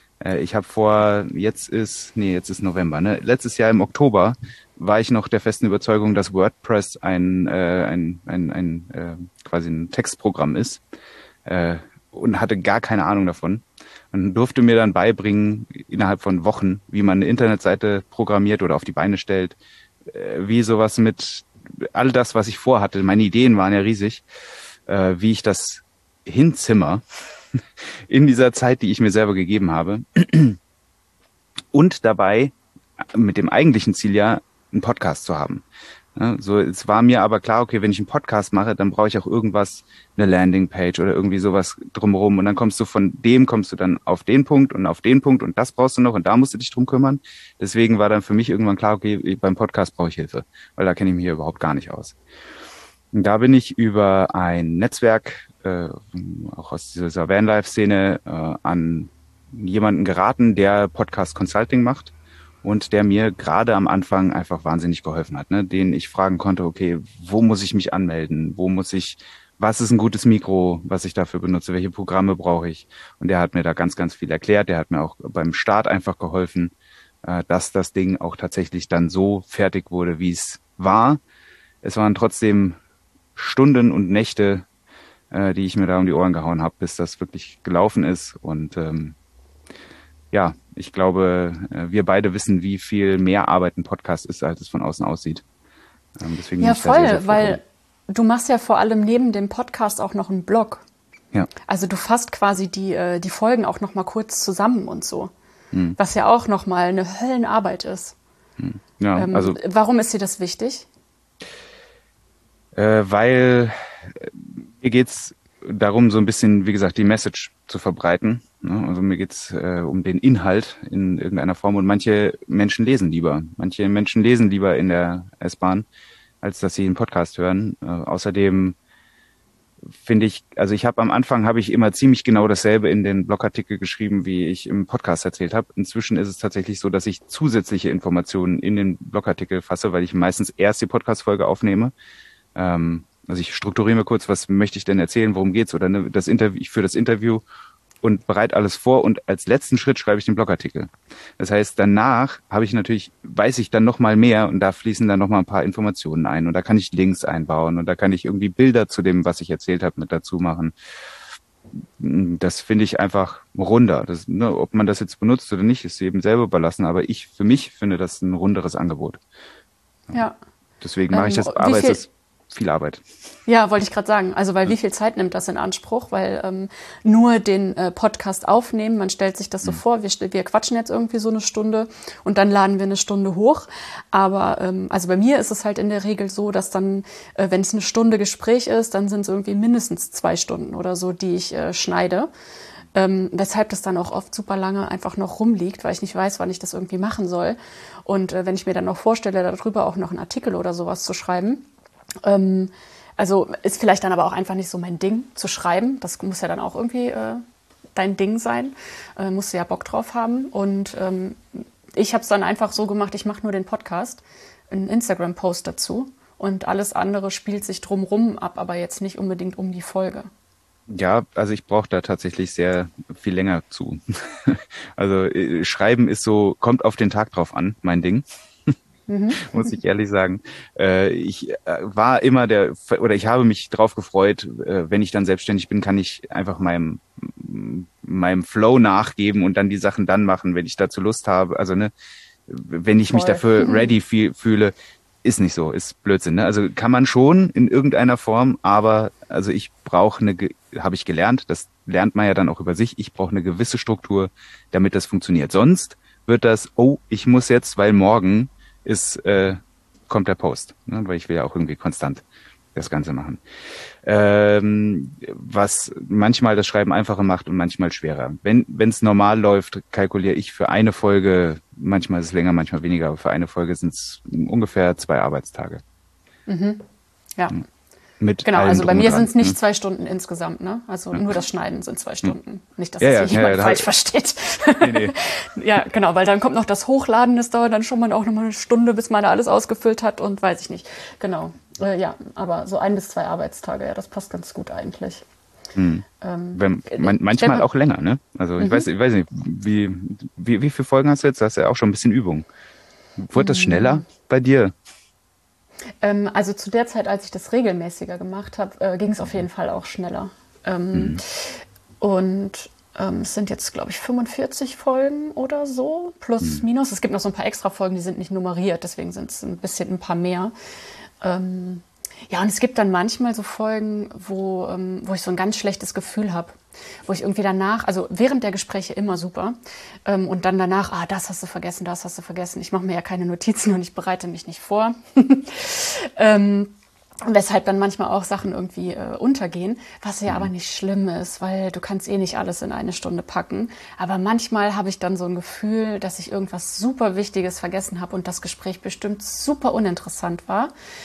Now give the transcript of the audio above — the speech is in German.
Äh, ich habe vor, jetzt ist, nee, jetzt ist November, ne? Letztes Jahr im Oktober war ich noch der festen Überzeugung, dass WordPress ein, äh, ein, ein, ein äh, quasi ein Textprogramm ist äh, und hatte gar keine Ahnung davon und durfte mir dann beibringen, innerhalb von Wochen, wie man eine Internetseite programmiert oder auf die Beine stellt, äh, wie sowas mit all das, was ich vorhatte, meine Ideen waren ja riesig, äh, wie ich das hinzimmer in dieser Zeit, die ich mir selber gegeben habe. Und dabei mit dem eigentlichen Ziel ja, einen Podcast zu haben. Ja, so, es war mir aber klar, okay, wenn ich einen Podcast mache, dann brauche ich auch irgendwas, eine Landingpage oder irgendwie sowas drumherum. Und dann kommst du von dem, kommst du dann auf den Punkt und auf den Punkt und das brauchst du noch und da musst du dich drum kümmern. Deswegen war dann für mich irgendwann klar, okay, beim Podcast brauche ich Hilfe, weil da kenne ich mich hier überhaupt gar nicht aus. Und da bin ich über ein Netzwerk, äh, auch aus dieser Vanlife-Szene, äh, an jemanden geraten, der Podcast Consulting macht und der mir gerade am Anfang einfach wahnsinnig geholfen hat, ne? den ich fragen konnte, okay, wo muss ich mich anmelden, wo muss ich was ist ein gutes Mikro, was ich dafür benutze, welche Programme brauche ich. Und der hat mir da ganz, ganz viel erklärt. Der hat mir auch beim Start einfach geholfen, äh, dass das Ding auch tatsächlich dann so fertig wurde, wie es war. Es waren trotzdem Stunden und Nächte, äh, die ich mir da um die Ohren gehauen habe, bis das wirklich gelaufen ist. Und ähm, ja, ich glaube, äh, wir beide wissen, wie viel mehr Arbeit ein Podcast ist, als es von außen aussieht. Ähm, deswegen ja, voll, sehr, sehr weil du machst ja vor allem neben dem Podcast auch noch einen Blog. Ja. Also du fasst quasi die, äh, die Folgen auch noch mal kurz zusammen und so. Hm. Was ja auch noch mal eine Höllenarbeit ist. Hm. Ja, ähm, also, warum ist dir das wichtig? Äh, weil äh, mir geht's darum, so ein bisschen, wie gesagt, die Message zu verbreiten. Ne? Also mir geht's äh, um den Inhalt in irgendeiner Form und manche Menschen lesen lieber. Manche Menschen lesen lieber in der S-Bahn als dass sie einen Podcast hören. Äh, außerdem finde ich, also ich habe am Anfang habe ich immer ziemlich genau dasselbe in den Blogartikel geschrieben, wie ich im Podcast erzählt habe. Inzwischen ist es tatsächlich so, dass ich zusätzliche Informationen in den Blogartikel fasse, weil ich meistens erst die Podcast-Folge aufnehme. Ähm, also ich strukturiere mir kurz, was möchte ich denn erzählen, worum geht's oder ne, das Interview, ich führe das Interview und bereite alles vor und als letzten Schritt schreibe ich den Blogartikel. Das heißt, danach habe ich natürlich, weiß ich dann noch mal mehr und da fließen dann noch mal ein paar Informationen ein und da kann ich Links einbauen und da kann ich irgendwie Bilder zu dem, was ich erzählt habe, mit dazu machen. Das finde ich einfach runder. Das, ne, ob man das jetzt benutzt oder nicht, ist eben selber überlassen, aber ich, für mich finde das ein runderes Angebot. Ja. Deswegen mache ich das, ähm, aber es ist viel Arbeit. Ja, wollte ich gerade sagen. Also, weil wie viel Zeit nimmt das in Anspruch? Weil ähm, nur den äh, Podcast aufnehmen, man stellt sich das so mhm. vor, wir, wir quatschen jetzt irgendwie so eine Stunde und dann laden wir eine Stunde hoch. Aber ähm, also bei mir ist es halt in der Regel so, dass dann, äh, wenn es eine Stunde Gespräch ist, dann sind es irgendwie mindestens zwei Stunden oder so, die ich äh, schneide. Ähm, weshalb das dann auch oft super lange einfach noch rumliegt, weil ich nicht weiß, wann ich das irgendwie machen soll. Und äh, wenn ich mir dann noch vorstelle, darüber auch noch einen Artikel oder sowas zu schreiben, ähm, also ist vielleicht dann aber auch einfach nicht so mein Ding zu schreiben. Das muss ja dann auch irgendwie äh, dein Ding sein. Äh, musst du ja Bock drauf haben. Und ähm, ich habe es dann einfach so gemacht, ich mache nur den Podcast, einen Instagram-Post dazu und alles andere spielt sich drumrum ab, aber jetzt nicht unbedingt um die Folge. Ja, also ich brauche da tatsächlich sehr viel länger zu. also äh, Schreiben ist so, kommt auf den Tag drauf an, mein Ding mhm. muss ich ehrlich sagen. Äh, ich äh, war immer der, oder ich habe mich drauf gefreut, äh, wenn ich dann selbstständig bin, kann ich einfach meinem, meinem Flow nachgeben und dann die Sachen dann machen, wenn ich dazu Lust habe. Also, ne, wenn ich Voll. mich dafür mhm. ready fühle, ist nicht so, ist Blödsinn. Ne? Also kann man schon in irgendeiner Form, aber also ich brauche eine, habe ich gelernt, das lernt man ja dann auch über sich, ich brauche eine gewisse Struktur, damit das funktioniert. Sonst wird das, oh, ich muss jetzt, weil morgen ist, äh, kommt der Post, ne? weil ich will ja auch irgendwie konstant das Ganze machen. Ähm, was manchmal das Schreiben einfacher macht und manchmal schwerer. Wenn es normal läuft, kalkuliere ich für eine Folge, manchmal ist es länger, manchmal weniger, aber für eine Folge sind es ungefähr zwei Arbeitstage. Mhm. Ja. Hm. Mit genau, also bei mir sind es nicht hm? zwei Stunden insgesamt, ne? Also ja. nur das Schneiden sind zwei hm. Stunden. Nicht, dass ja, das ja, jemand ja, falsch versteht. Nee, nee. ja, genau, weil dann kommt noch das Hochladen, das dauert dann schon mal auch noch mal eine Stunde, bis man da alles ausgefüllt hat und weiß ich nicht. Genau. Äh, ja, aber so ein bis zwei Arbeitstage, ja, das passt ganz gut eigentlich. Hm. Ähm, Wenn, man, manchmal auch länger, ne? Also ich mhm. weiß, ich weiß nicht, wie, wie, wie viele Folgen hast du jetzt? Du hast ja auch schon ein bisschen Übung. Wurde das mhm. schneller bei dir? Ähm, also zu der Zeit, als ich das regelmäßiger gemacht habe, äh, ging es auf jeden Fall auch schneller. Ähm, mhm. Und ähm, es sind jetzt, glaube ich, 45 Folgen oder so, plus, mhm. minus. Es gibt noch so ein paar extra Folgen, die sind nicht nummeriert, deswegen sind es ein bisschen ein paar mehr. Ähm, ja, und es gibt dann manchmal so Folgen, wo, ähm, wo ich so ein ganz schlechtes Gefühl habe, wo ich irgendwie danach, also während der Gespräche immer super ähm, und dann danach, ah, das hast du vergessen, das hast du vergessen. Ich mache mir ja keine Notizen und ich bereite mich nicht vor. ähm, Weshalb dann manchmal auch Sachen irgendwie äh, untergehen, was ja aber mhm. nicht schlimm ist, weil du kannst eh nicht alles in eine Stunde packen. Aber manchmal habe ich dann so ein Gefühl, dass ich irgendwas super Wichtiges vergessen habe und das Gespräch bestimmt super uninteressant war.